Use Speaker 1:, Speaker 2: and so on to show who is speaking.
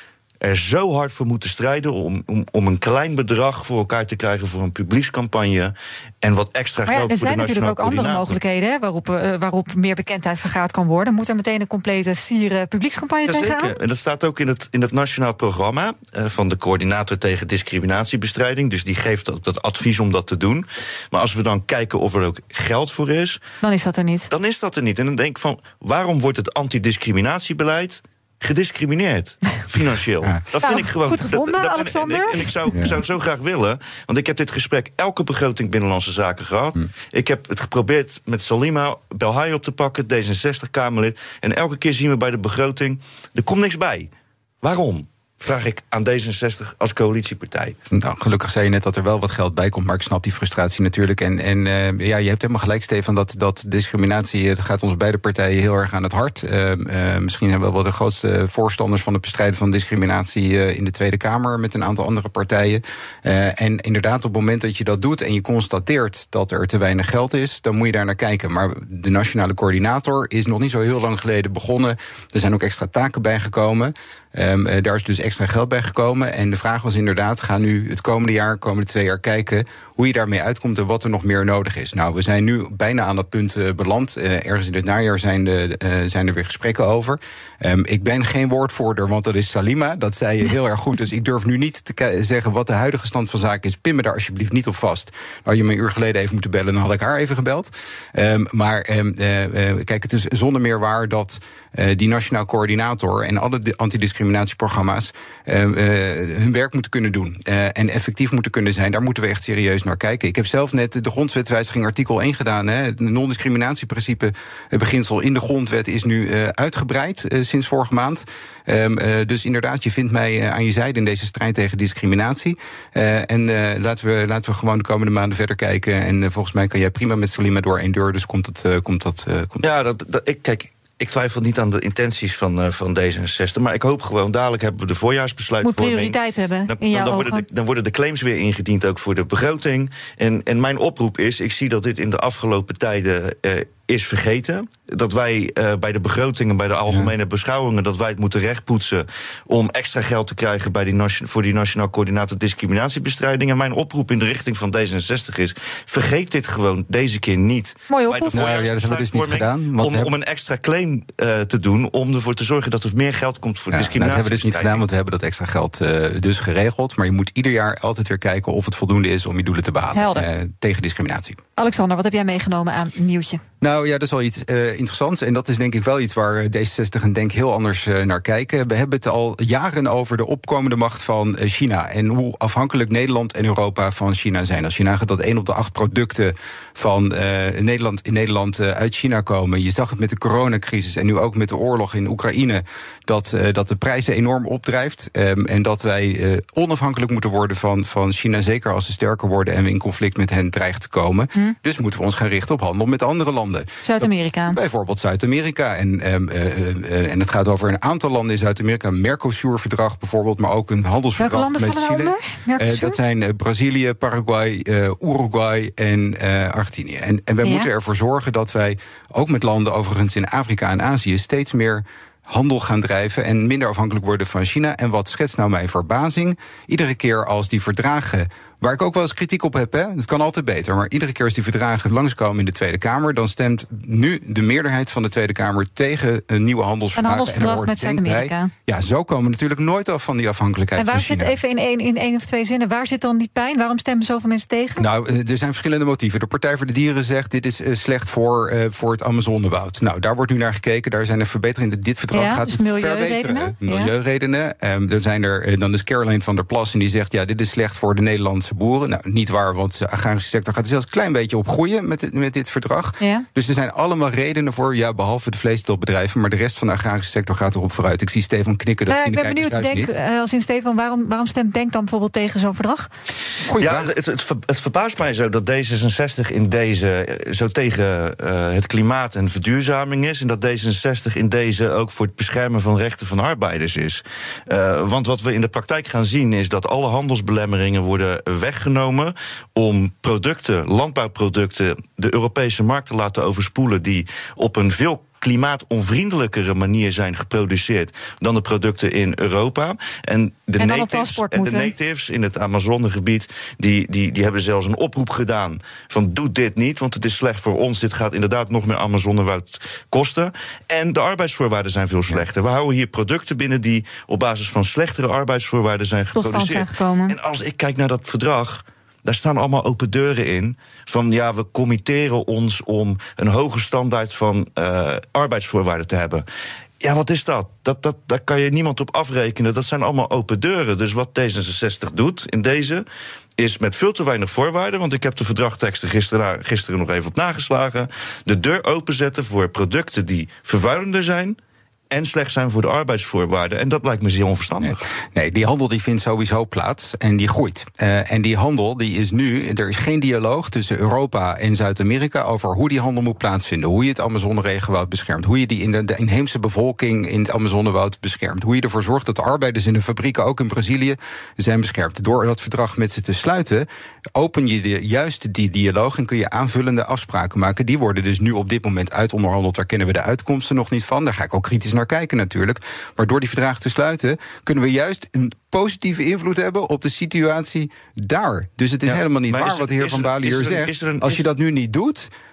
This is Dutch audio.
Speaker 1: er zo hard voor moeten strijden om, om, om een klein bedrag voor elkaar te krijgen voor een publiekscampagne en wat extra
Speaker 2: maar ja,
Speaker 1: geld
Speaker 2: er
Speaker 1: voor de
Speaker 2: zijn natuurlijk ook andere mogelijkheden hè, waarop, uh, waarop meer bekendheid vergaard kan worden. Moet er meteen een complete sieren publiekscampagne
Speaker 1: ja,
Speaker 2: tegenaan?
Speaker 1: Zeker. En dat staat ook in het, in het nationaal programma uh, van de coördinator tegen discriminatiebestrijding. Dus die geeft ook dat advies om dat te doen. Maar als we dan kijken of er ook geld voor is.
Speaker 2: Dan is dat er niet.
Speaker 1: Dan is dat er niet. En dan denk ik van waarom wordt het antidiscriminatiebeleid gediscrimineerd, financieel. Dat vind
Speaker 2: Nou,
Speaker 1: ik gewoon.
Speaker 2: goed gevonden,
Speaker 1: dat- dat- en-
Speaker 2: Alexander.
Speaker 1: En, ik, en ik zou, ik zou zo graag willen, want ik heb dit gesprek elke begroting Binnenlandse Zaken gehad. Ik heb het geprobeerd met Salima Belhaai op te pakken, D66-Kamerlid. En elke keer zien we bij de begroting, er komt niks bij. Waarom? Vraag ik aan D66 als coalitiepartij.
Speaker 3: Nou, gelukkig zei je net dat er wel wat geld bij komt, maar ik snap die frustratie natuurlijk. En, en eh, ja, je hebt helemaal gelijk, Stefan, dat, dat discriminatie eh, dat gaat ons beide partijen heel erg aan het hart. Eh, misschien zijn we wel de grootste voorstanders van het bestrijden van discriminatie in de Tweede Kamer met een aantal andere partijen. En inderdaad, op het moment dat je dat doet en je constateert dat er te weinig geld is, dan moet je daar naar kijken. Maar de nationale coördinator is nog niet zo heel lang geleden begonnen. Er zijn ook extra taken bijgekomen. Ehm, eh, daar is dus extra geld bij gekomen. En de vraag was inderdaad: ga nu het komende jaar, komende twee jaar kijken hoe je daarmee uitkomt en wat er nog meer nodig is. Nou, we zijn nu bijna aan dat punt eh, beland. Eh, ergens in het najaar zijn, de, zijn er weer gesprekken over. Ehm, ik ben geen woordvoerder, want dat is Salima. Dat zei je heel erg goed. Dus ik durf nu niet te zeggen wat de huidige stand van zaken is. Pin me daar alsjeblieft niet op vast. Had je me een uur geleden even moeten bellen, dan had ik haar even gebeld. Ehm, maar kijk, het is zonder meer waar dat die nationaal coördinator en alle di- antidiscriminatieprogramma's ehm, eh, hun werk moeten kunnen doen. eh, en effectief moeten kunnen zijn. Daar moeten we echt serieus naar kijken. Ik heb zelf net de grondwetwijziging artikel 1 gedaan. Hè. Het non-discriminatieprincipe eh, beginsel in de grondwet is nu eh, uitgebreid eh, sinds vorige maand. Ehm, eh, dus inderdaad, je vindt mij eh, aan je zijde in deze strijd tegen discriminatie. Eh, en eh, laten, we, laten we gewoon de komende maanden verder kijken. En eh, volgens mij kan jij prima met Salima door één deur. Dus komt eh, komt dat, eh,
Speaker 1: Ja, dat, dat, ik, kijk, ik twijfel niet aan de intenties van, eh, van D66. Maar ik hoop gewoon, dadelijk hebben we de voorjaarsbesluitvorming.
Speaker 2: Moet prioriteit hebben
Speaker 1: Dan,
Speaker 2: in jouw
Speaker 1: dan,
Speaker 2: ogen.
Speaker 1: worden de, dan worden de claims weer ingediend, ook voor de begroting. En, en mijn oproep is: ik zie dat dit in de afgelopen tijden eh, is vergeten. Dat wij eh, bij de begrotingen, bij de algemene beschouwingen, dat wij het moeten rechtpoetsen om extra geld te krijgen bij die voor die Nationaal Coördinator Discriminatiebestrijding. En mijn oproep in de richting van D66 is: vergeet dit gewoon deze keer niet. De
Speaker 2: oproep.
Speaker 3: Nou ja, dat hebben we dus niet gedaan. want
Speaker 1: Om, om een extra claim eh, te doen, om ervoor te zorgen dat er meer geld komt voor
Speaker 3: Ja, nou, dat
Speaker 1: discriminatie.
Speaker 3: hebben we dus niet gedaan, want we hebben dat extra geld eh, dus geregeld. Maar je moet ieder jaar altijd weer kijken of het voldoende is om je doelen te behalen. Eh, tegen discriminatie.
Speaker 2: Alexander, wat heb jij meegenomen aan nieuwtje?
Speaker 3: Nou ja, dat is wel iets eh, interessants. En dat is denk ik wel iets waar eh, D66 en Denk heel anders eh, naar kijken. We hebben het al jaren over de opkomende macht van China. En hoe afhankelijk Nederland en Europa van China zijn. Als je nagaat dat één op de acht producten van Nederland, in Nederland uit China komen. Je zag het met de coronacrisis en nu ook met de oorlog in Oekraïne. Dat, dat de prijzen enorm opdrijft. Ehm, en dat wij onafhankelijk moeten worden van, van China. Zeker als ze sterker worden en we in conflict met hen dreigen te komen. Dus moeten we ons gaan richten op handel met andere landen.
Speaker 2: Zuid-Amerika.
Speaker 3: Bijvoorbeeld Zuid-Amerika. En, ehm, eh, eh, en het gaat over een aantal landen in Zuid-Amerika. Een Mercosur-verdrag bijvoorbeeld, maar ook een handelsverdrag
Speaker 2: Welke landen
Speaker 3: met Chile. Eh, dat zijn Brazilië, Paraguay, Uruguay en Argentinië. En, en wij
Speaker 2: Ja.
Speaker 3: moeten ervoor zorgen dat wij, ook met landen overigens in Afrika en Azië, steeds meer handel gaan drijven en minder afhankelijk worden van China. En wat schetst nou mijn verbazing? Iedere keer als die verdragen, waar ik ook wel eens kritiek op heb, hè, het kan altijd beter, maar iedere keer als die verdragen langskomen in de Tweede Kamer, dan stemt nu de meerderheid van de Tweede Kamer tegen een nieuwe handelsverdrag.
Speaker 2: Een
Speaker 3: er
Speaker 2: met Zuid-Amerika.
Speaker 3: Ja, zo komen we natuurlijk nooit af van die afhankelijkheid
Speaker 2: En waar
Speaker 3: van
Speaker 2: zit even in één, in één of twee zinnen, waar zit dan die pijn? Waarom stemmen zoveel mensen tegen?
Speaker 3: Nou, eh, er zijn verschillende motieven. De Partij voor de Dieren zegt dit is eh, slecht voor, eh, voor het Amazonewoud. Nou, daar wordt nu naar gekeken. Daar zijn er verbeteringen. Dit verdrag
Speaker 2: Ja,
Speaker 3: gaat
Speaker 2: dus
Speaker 3: het
Speaker 2: milieuredenen?
Speaker 3: verbeteren.
Speaker 2: Ja.
Speaker 3: Milieuredenen. Ehm, er zijn er, dan is Caroline van der Plas en die zegt... ja, dit is slecht voor de Nederlandse boeren. Nou, niet waar, want de agrarische sector gaat er zelfs een klein beetje op groeien... met, dit- met dit verdrag.
Speaker 2: Ja.
Speaker 3: Dus er zijn allemaal redenen voor, ja, behalve de vleestelbedrijven... maar de rest van de agrarische sector gaat erop vooruit. Ik zie Stefan knikken, dat zien
Speaker 2: ik ben benieuwd, denk,
Speaker 3: niet.
Speaker 2: eh, als in Stefan, waarom, waarom stemt Denk dan bijvoorbeeld tegen zo'n verdrag?
Speaker 1: Ja, het, het, ver- het verbaast mij zo dat D66 in deze eh, zo tegen eh, het klimaat en verduurzaming is. En dat D66 in deze ook voor het beschermen van rechten van arbeiders is. Eh, want wat we in de praktijk gaan zien is dat alle handelsbelemmeringen worden weggenomen om producten, landbouwproducten, de Europese markt te laten overspoelen die op een veel klimaatonvriendelijkere manier zijn geproduceerd dan de producten in Europa. En de,
Speaker 2: En
Speaker 1: natives, en de natives in het Amazonegebied, die, die, die hebben zelfs een oproep gedaan van doe dit niet, want het is slecht voor ons. Dit gaat inderdaad nog meer Amazonewoud kosten. En de arbeidsvoorwaarden zijn veel slechter. We houden hier producten binnen die op basis van slechtere arbeidsvoorwaarden zijn geproduceerd.
Speaker 2: zijn.
Speaker 1: En als ik kijk naar dat verdrag. Daar staan allemaal open deuren in. Van ja, we committeren ons om een hoge standaard van eh, arbeidsvoorwaarden te hebben. Ja, wat is dat? Dat, dat? Daar kan je niemand op afrekenen. Dat zijn allemaal open deuren. Dus wat D66 doet in deze, is met veel te weinig voorwaarden. Want ik heb de verdragteksten gisteren, gisteren nog even op nageslagen. De deur openzetten voor producten die vervuilender zijn en slecht zijn voor de arbeidsvoorwaarden. En dat lijkt me zeer onverstandig.
Speaker 3: Nee, die handel die vindt sowieso plaats en die groeit. Uh, en die handel die is nu, er is geen dialoog tussen Europa en Zuid-Amerika over hoe die handel moet plaatsvinden. Hoe je het Amazone-regenwoud beschermt. Hoe je die in de, de, inheemse bevolking in het Amazonewoud beschermt. Hoe je ervoor zorgt dat de arbeiders in de fabrieken, ook in Brazilië, zijn beschermd. Door dat verdrag met ze te sluiten, open je de, juist die dialoog en kun je aanvullende afspraken maken. Die worden dus nu op dit moment uitonderhandeld. Daar kennen we de uitkomsten nog niet van. Daar ga ik ook kritisch naar kijken natuurlijk. Maar door die verdragen te sluiten, kunnen we juist een positieve invloed hebben op de situatie daar. Dus het is
Speaker 1: Ja,
Speaker 3: helemaal niet waar
Speaker 1: er-
Speaker 3: wat de heer Van
Speaker 1: er-
Speaker 3: Balen
Speaker 1: is
Speaker 3: hier
Speaker 1: er een-
Speaker 3: zegt.
Speaker 1: een-
Speaker 3: Als je dat nu niet doet.